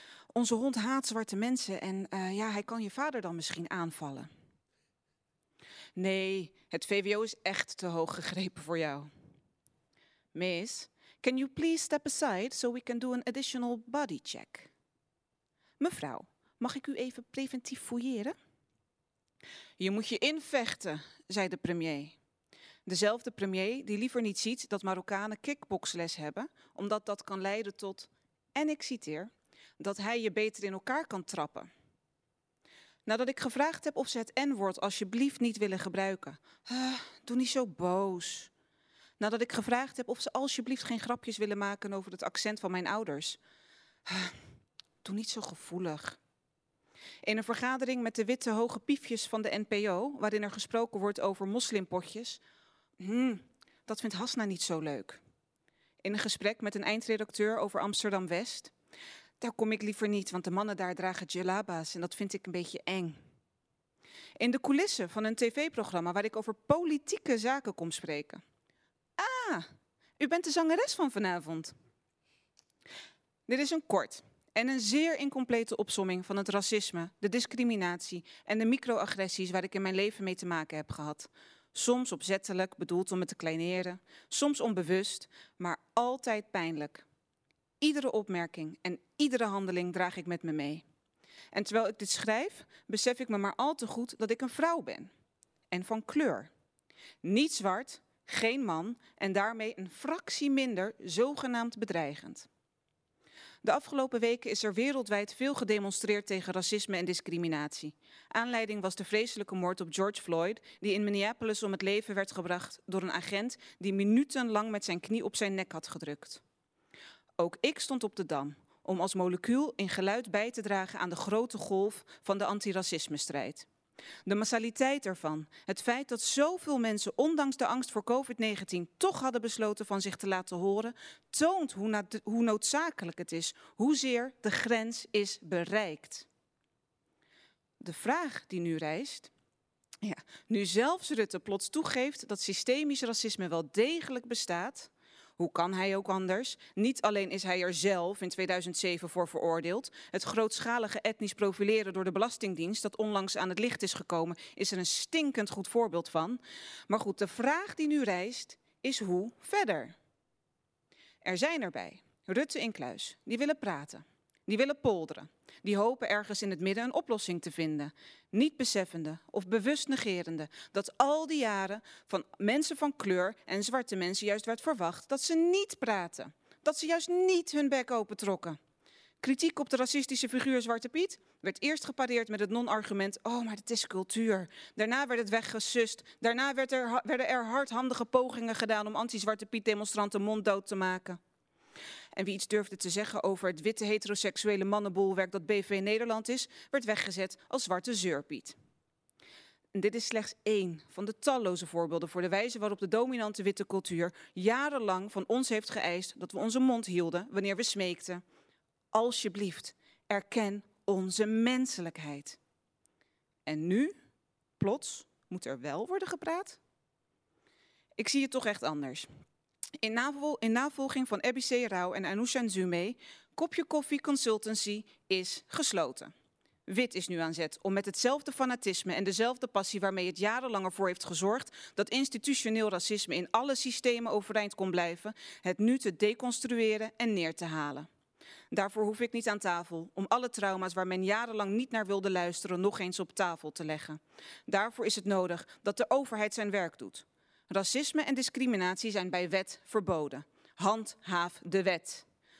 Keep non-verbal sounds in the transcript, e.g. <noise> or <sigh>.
onze hond haat zwarte mensen en eh, ja, hij kan je vader dan misschien aanvallen. Nee, het VWO is echt te hoog gegrepen voor jou. Miss, can you please step aside so we can do an additional body check? Mevrouw, mag ik u even preventief fouilleren? Je moet je invechten, zei de premier. Dezelfde premier die liever niet ziet dat Marokkanen kickboxles hebben, omdat dat kan leiden tot, en ik citeer, dat hij je beter in elkaar kan trappen. Nadat ik gevraagd heb of ze het N-woord alsjeblieft niet willen gebruiken. Ah, doe niet zo boos. Nadat ik gevraagd heb of ze alsjeblieft geen grapjes willen maken over het accent van mijn ouders. <sighs> Doe niet zo gevoelig. In een vergadering met de witte hoge piefjes van de NPO, waarin er gesproken wordt over moslimpotjes. Hmm, dat vindt Hasna niet zo leuk. In een gesprek met een eindredacteur over Amsterdam West. Daar kom ik liever niet, want de mannen daar dragen djelaba's en dat vind ik een beetje eng. In de coulissen van een tv-programma waar ik over politieke zaken kom spreken. Ah, u bent de zangeres van vanavond. Dit is een kort en een zeer incomplete opsomming van het racisme, de discriminatie en de microagressies waar ik in mijn leven mee te maken heb gehad. Soms opzettelijk, bedoeld om me te kleineren, soms onbewust, maar altijd pijnlijk. Iedere opmerking en iedere handeling draag ik met me mee. En terwijl ik dit schrijf, besef ik me maar al te goed dat ik een vrouw ben. En van kleur. Niet zwart, geen man en daarmee een fractie minder zogenaamd bedreigend. De afgelopen weken is er wereldwijd veel gedemonstreerd tegen racisme en discriminatie. Aanleiding was de vreselijke moord op George Floyd, die in Minneapolis om het leven werd gebracht door een agent die minutenlang met zijn knie op zijn nek had gedrukt. Ook ik stond op de dam om als molecuul in geluid bij te dragen aan de grote golf van de antiracismestrijd. De massaliteit ervan, het feit dat zoveel mensen ondanks de angst voor COVID-19 toch hadden besloten van zich te laten horen, toont hoe, nat- hoe noodzakelijk het is, hoezeer de grens is bereikt. De vraag die nu rijst, ja, nu zelfs Rutte plots toegeeft dat systemisch racisme wel degelijk bestaat, hoe kan hij ook anders? Niet alleen is hij er zelf in 2007 voor veroordeeld. Het grootschalige etnisch profileren door de Belastingdienst, dat onlangs aan het licht is gekomen, is er een stinkend goed voorbeeld van. Maar goed, de vraag die nu rijst is hoe verder? Er zijn erbij, Rutte en Kluis, die willen praten. Die willen polderen. Die hopen ergens in het midden een oplossing te vinden. Niet beseffende of bewust negerende dat al die jaren van mensen van kleur en zwarte mensen juist werd verwacht dat ze niet praten. Dat ze juist niet hun bek opentrokken. Kritiek op de racistische figuur Zwarte Piet werd eerst gepareerd met het non-argument: oh, maar dat is cultuur. Daarna werd het weggesust. Daarna werd er ha- werden er hardhandige pogingen gedaan om anti-Zwarte Piet-demonstranten monddood te maken. En wie iets durfde te zeggen over het witte heteroseksuele mannenbolwerk dat BV Nederland is, werd weggezet als zwarte zeurpiet. En dit is slechts één van de talloze voorbeelden voor de wijze waarop de dominante witte cultuur jarenlang van ons heeft geëist dat we onze mond hielden wanneer we smeekten. Alsjeblieft, erken onze menselijkheid. En nu, plots, moet er wel worden gepraat? Ik zie het toch echt anders. In, navol- in navolging van Abby C. Rauw en Anousha Nzume, Kopje Koffie Consultancy is gesloten. Wit is nu aan zet om met hetzelfde fanatisme en dezelfde passie waarmee het jarenlang ervoor heeft gezorgd dat institutioneel racisme in alle systemen overeind kon blijven, het nu te deconstrueren en neer te halen. Daarvoor hoef ik niet aan tafel om alle trauma's waar men jarenlang niet naar wilde luisteren nog eens op tafel te leggen. Daarvoor is het nodig dat de overheid zijn werk doet. Racisme en discriminatie zijn bij wet verboden. Handhaaf de wet.